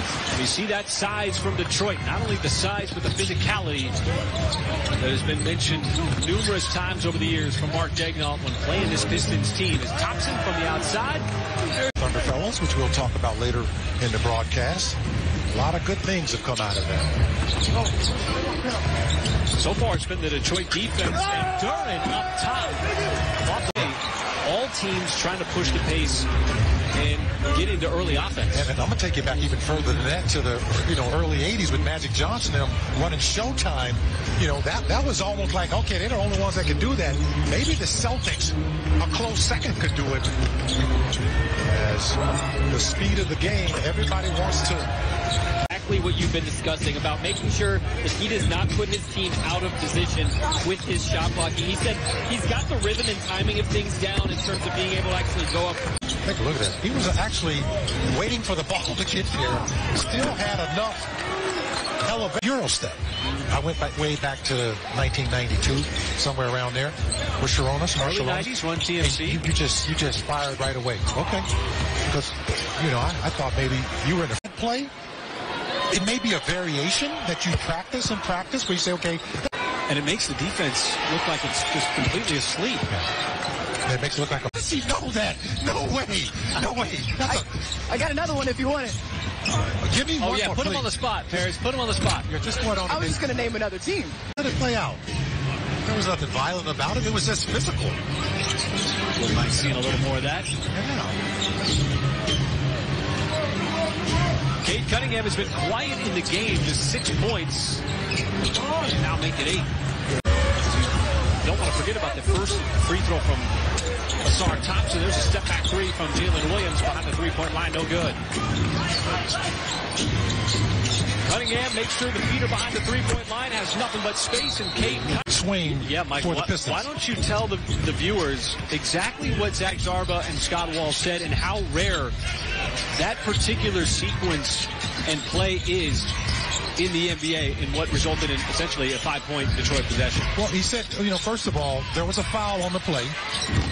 We see that size from Detroit. Not only the size, but the physicality that has been mentioned numerous times over the years from Mark Daigneault when playing this Pistons team. Is Thompson from the outside? Thunder Fellows, which we'll talk about later in the broadcast. A lot of good things have come out of that. So far, it's been the Detroit defense and Duren up top. Teams trying to push the pace and get into early offense. And, and I'm going to take you back even further than that to the you know early 80s with Magic Johnson them running Showtime. You know, that, that was almost like, okay, they're the only ones that can do that. Maybe the Celtics, a close second, could do it. As the speed of the game, everybody wants to exactly what you've been discussing about making sure that he does not put his team out of position with his shot blocking. He said he's got the rhythm and timing of things down in terms of being able to actually go up. Take a look at that. He was actually waiting for the ball to get there. Still had enough elevate Euro step. I went back way back to 1992, somewhere around there, with Sharonis, Early Marshall. 90s, run TMC. You, you just you just fired right away. Okay, because you know I, I thought maybe you were in a play. It may be a variation that you practice and practice, where you say, okay, And it makes the defense look like it's just completely asleep. it makes it look like a. Does he know that? No way, no way. That's a, I got another one if you want it. Uh, give me Oh one yeah, more, put him on the spot, Paris. Put him on the spot. You're just what on I was just going to name another team. Let it play out. There was nothing violent about it. It was just physical. We might see a little more of that. Yeah. Cunningham has been quiet in the game, just six points. Now make it eight. Don't want to forget about the first free throw from Ausar Thompson. There's a step back three from Jalen Williams behind the three-point line. No good. Cunningham makes sure the feeder behind the three-point line has nothing but space, and Cade Swing Yeah, Mike, for the why, Pistons. why don't you tell the, the viewers exactly what Zach Zarba and Scott Wall said and how rare that particular sequence and play is in the NBA and what resulted in essentially a five-point Detroit possession? Well, he said, you know, first of all, there was a foul on the play.